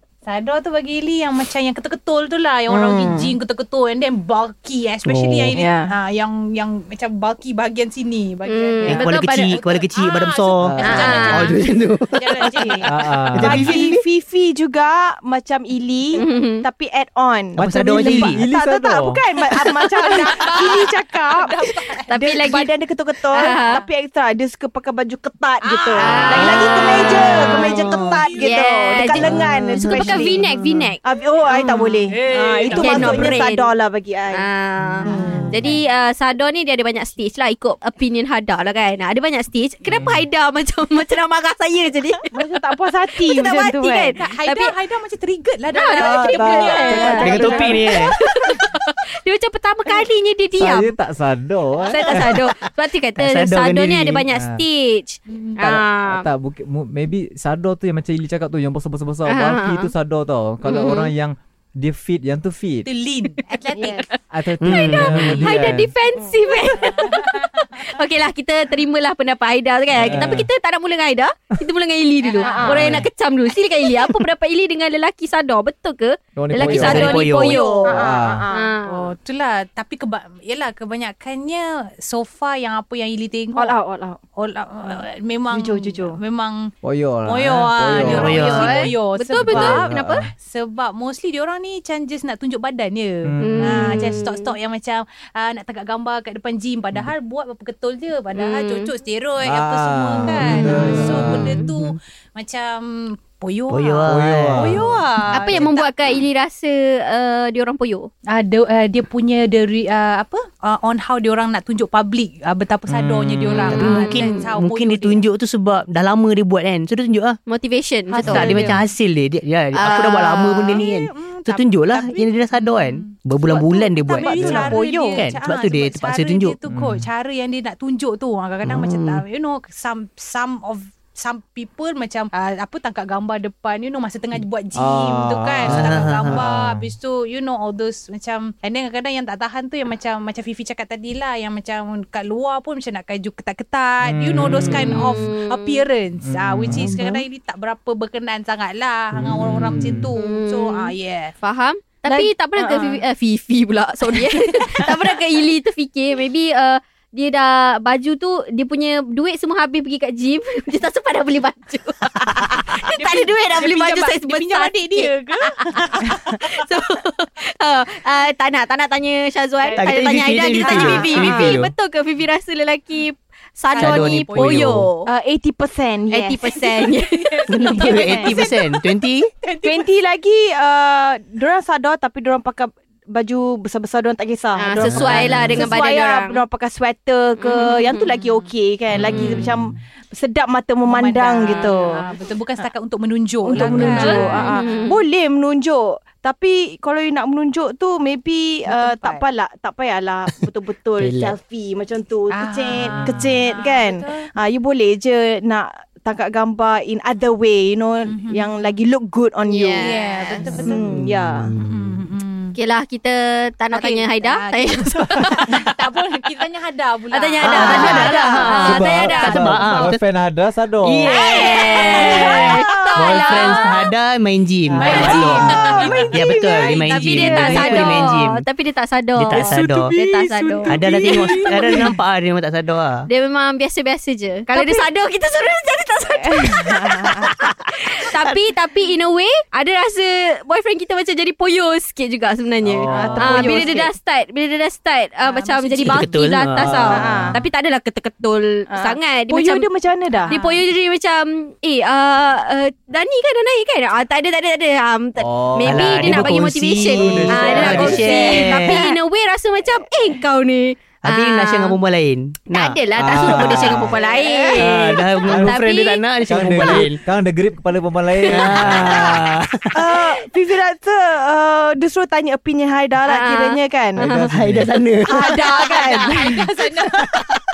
Sado tu bagi Ili yang macam yang ketul-ketul tu lah. Yang orang pergi gym ketul-ketul. And then bulky. eh. Especially Hmm. Oh. yang Ili. Yeah. Ha, yang yang macam bulky bahagian Hmm. sini. Yang Bahagian betul, kepala Eh, kecil pada- Kepala kecil Ya, Ah, Badan besar so- Ah. Ah, Oh tu macam tu Jalan je. Ah, ah. Macam Fifi Bagi Fifi juga macam Ili Mhm. tapi add on. Apa sado macam Ili Ili tak, tak, sado. tak, bukan Ma- ah, macam ada Ili cakap Tapi dia, lagi- badan dia ketul-ketul Ah. tapi extra dia suka pakai baju ketat gitu. Ah. Lagi-lagi kemeja, kemeja ketat gitu Yeah, dekat dia- lengan. Oh, Suka pakai especially. V-neck V-neck Ah, oh, I tak boleh. Eh, tak Ah, itu boleh. maksudnya Cannot brain. sadar lah bagi I. Ah. Jadi uh, Sado ni dia ada banyak stage lah ikut opinion Hada lah kan. Ah, Ada banyak stage. Kenapa Haida macam macam nak marah saya je ni? Macam tak puas hati Macam tak macam puas tu hati kan. kan. Haida, Tapi- Haida macam triggered lah. Dah, Ah, dah, tak, triggered tak, dia. tak, tak. Dengan topik ni eh. Dia macam pertama kalinya dia diam. Saya tak sado. eh. Saya tak sado. Sebab tu kata Tak sadarkan Sado ni diri. Ha. Hmm. ada banyak Ah. stage. Tak, Ah. tak buki, mu- maybe sado tu yang macam Ili cakap tu yang besar-besar Ah. bulky tu sado tau. Kalau Mm. orang yang dia fit yang tu fit. Dia lean. Athletic. Ah, Atau Haida, lah. Haida defensif eh. Okey lah kita terimalah pendapat Haida tu kan. Ha. Ah. Tapi kita tak nak mula dengan Haida. Kita mula dengan Ili dulu. Ah. Orang yang nak kecam dulu. Silakan Ili. Apa pendapat Ili dengan lelaki Sado? Betul ke? Lelaki poyo. Sado ni Poyo. poyo. Ah, ah, ah. Ah. Oh, itulah. Tapi keba- yelah, kebanyakannya so far yang apa yang Ili tengok. All out, all out. all out, uh, memang Jujur, jujur. memang Poyo lah. moyo eh. ah dia orang Moyo, mostly eh. moyo Betul, Oh, sebab, betul. Ah. Kenapa? sebab mostly dia orang ni macam just nak tunjuk badan je Hmm. Ha, macam Hmm. stok-stok yang macam ah, nak tagak gambar kat depan gym padahal buat berapa ketul je padahal Hmm. cocok steroid Ah, apa semua kan betul. so benda tu macam poyo Poyo lah. ah. ah. poyo ah. Apa yang membuatkan Ili rasa uh, dia orang poyo? uh, dia, uh, dia punya the re, uh, apa uh, on how dia orang nak tunjuk public uh, betapa sadonya dia orang Tapi Ah, Hmm. mungkin that's how Mungkin poyo dia tunjuk tu sebab Dah lama dia buat kan So dia tunjuk lah Motivation macam tu. Tak dia macam hasil dia, dia, ya, dia Aku dah buat lama benda ni kan Hmm, Ah. tapi- So Hmm. tunjuklah Yang dia dah sadar kan Berbulan-bulan dia buat Tapi Dia cara nak poyo dia kan macam- Sebab ah, tu dia sebab terpaksa cara tunjuk Hmm. dia tu kot, Cara yang dia nak tunjuk tu ah, Kadang-kadang macam tak You know Some some of Some people macam uh, Apa tangkap gambar depan You know Masa Hmm. tengah buat gym Ah. tu kan So tangkap gambar Ah. Habis tu You know all those Macam And then kadang-kadang yang tak tahan tu Yang macam Macam Fifi cakap tadi lah Yang macam Kat luar pun Macam nak kaju ketat-ketat You know those kind of Hmm. Appearance ah, Which is kadang-kadang Ini tak berapa berkenan sangat lah Dengan orang-orang macam tu So Hmm. ah yeah Faham? Tapi tak pernah ke Fifi, uh, Fifi pula Sorry eh. Tak pernah ke Ili terfikir Maybe uh, dia dah baju tu dia punya duit semua habis pergi kat gym dia tak sempat dah beli baju dia, tak ada duit nak dia beli pinjam baju ba- saya dia pinjam sebesar adik dia ke so, uh, uh, tak nak tak nak tanya Syazwan Tak, tak, kita tanya Fifi, Aida kita kita tanya Fifi. Fifi Fifi Fifi dulu. betul ke Fifi rasa lelaki Sado Sado ni ni poyo. poyo Uh, 80% yes. 80% Kenapa 80% 20 20 lagi uh, Diorang sadar Tapi diorang pakai baju besar-besar Diorang tak kisah Ah, Dorang sesuai pakai- lah dengan sesuai badan Hmm, lah. dorang. Dorang pakai sweater ke Yang tu lagi okey kan Lagi Hmm. macam Sedap mata memandang, gitu Ah, betul bukan setakat untuk menunjuk Untuk lah menunjuk Hmm. kan. ah, ah. Boleh menunjuk Tapi kalau you nak menunjuk tu Maybe uh, tak payah Tak payahlah Betul-betul Relax. selfie Macam tu Ah. Kecil Kecil kan ah, You boleh je nak Tangkap gambar in other way You know Mhm. Yang lagi look good on you Mm-hmm. Yeah. Yeah, betul betul. Hmm, yeah. Hmm, hmm, hmm. Okay lah kita tak nak Okay, tanya Haida. ah, Tanya tak pun Oh, kita tanya Hada pula. Ah, tanya Haida. Ah, Tanya tanya Haida. Haida. Ah, Tanya Haida. tak sebab, ah. Boyfriend ada Sado Yeah. Boyfriend ada main gym. Main gym. Tak maklum. Ah, main Ya betul dia main Tapi gym. dia tak Dia sadar. main gym. Tapi dia tak sadar. Dia tak sadar. Dia tak sadar. Ada dah tengok Ada dah nampak ah, Dia memang tak sadar lah Dia memang biasa-biasa je. Kalau dia sadar kita suruh dia jadi tak sadar. tapi tapi in a way ada rasa boyfriend kita macam jadi poyo sikit juga sebenarnya. Oh. Ah, terpoyo bila dia sikit. dah start, bila dia dah start ah, macam macam jadi sikit bangki ketul. lah atas Ah. tau. Ah. Tapi tak adalah ketul-ketul Ah. sangat. Dia Poyo macam dia macam mana dah? dia poyo jadi macam Eh uh, uh, Dani kan dah naik kan ah, Tak ada tak ada tak ada um, tak, Oh. Maybe Alah, dia, dia nak bagi berkongsi. motivation Dia ah, Dia share. nak Dia kongsi share. Tapi in a way rasa macam Eh kau ni Habis Ah. nak share dengan perempuan lain Tak Nak adalah Tak suruh pun dia share dengan perempuan lain Ah, Dah dengan Tapi- girlfriend dia tak nak Dia share Kang dengan ada perempuan lain Kang ada grip kepala perempuan lain Ah. Uh, Vivi rasa uh, Dia suruh tanya opinion Haida lah Ah. kiranya kan Haida sana Haida kan